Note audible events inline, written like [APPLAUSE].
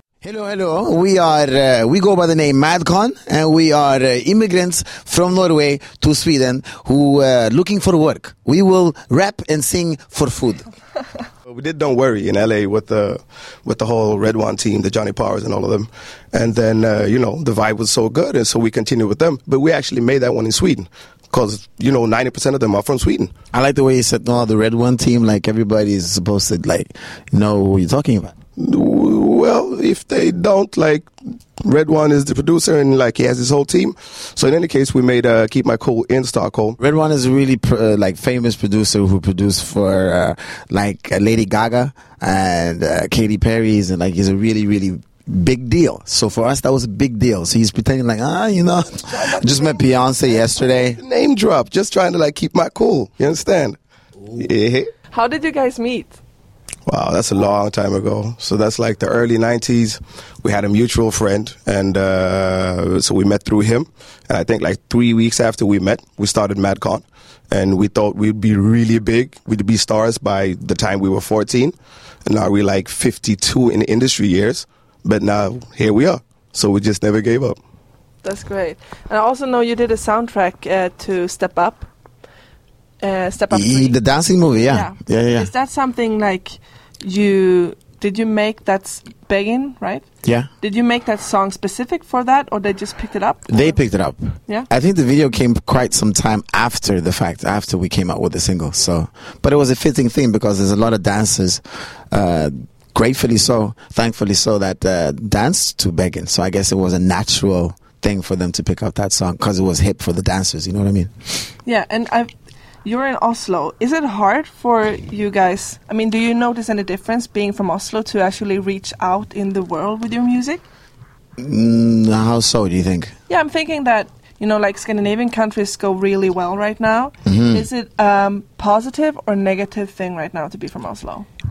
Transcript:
Hello, hello. We are uh, we go by the name Madcon, and we are uh, immigrants from Norway to Sweden who uh, looking for work. We will rap and sing for food. But We did Don't Worry in LA with the with the whole Red One team, the Johnny Powers and all of them. And then uh, you know the vibe was so good, and so we continued with them. But we actually made that one in Sweden because you know ninety percent of them are from Sweden. I like the way you said, "No, the red one team." Like everybody is supposed to like know who you're talking about. Well, if they don't like Red One is the producer and like he has his whole team. So in any case, we made uh, Keep My Cool in Stockholm. Red One is a really pr- uh, like famous producer who produced for uh, like uh, Lady Gaga and uh, Katy Perry's, and like he's a really really big deal. So for us, that was a big deal. So he's pretending like ah, you know, [LAUGHS] just met Beyonce yesterday. Name drop, just trying to like keep my cool. You understand? Yeah. How did you guys meet? Wow, that's a long time ago. So that's like the early 90s. We had a mutual friend, and uh, so we met through him. And I think like three weeks after we met, we started MadCon. And we thought we'd be really big. We'd be stars by the time we were 14. And now we're like 52 in industry years. But now here we are. So we just never gave up. That's great. And I also know you did a soundtrack uh, to Step Up. Uh, Step Up. He- 3. the dancing movie, yeah, yeah, yeah, yeah. Is that something like you did you make that s- begging right? yeah. Did you make that song specific for that, or they just picked it up? They picked it up. Yeah. I think the video came quite some time after the fact, after we came out with the single. So, but it was a fitting thing because there's a lot of dancers, uh, gratefully so, thankfully so, that uh, danced to begging. So I guess it was a natural thing for them to pick up that song because it was hip for the dancers. You know what I mean? Yeah, and I've. You're in Oslo. Is it hard for you guys? I mean, do you notice any difference being from Oslo to actually reach out in the world with your music? Mm, how so? Do you think? Yeah, I'm thinking that you know, like Scandinavian countries go really well right now. Mm-hmm. Is it um, positive or negative thing right now to be from Oslo?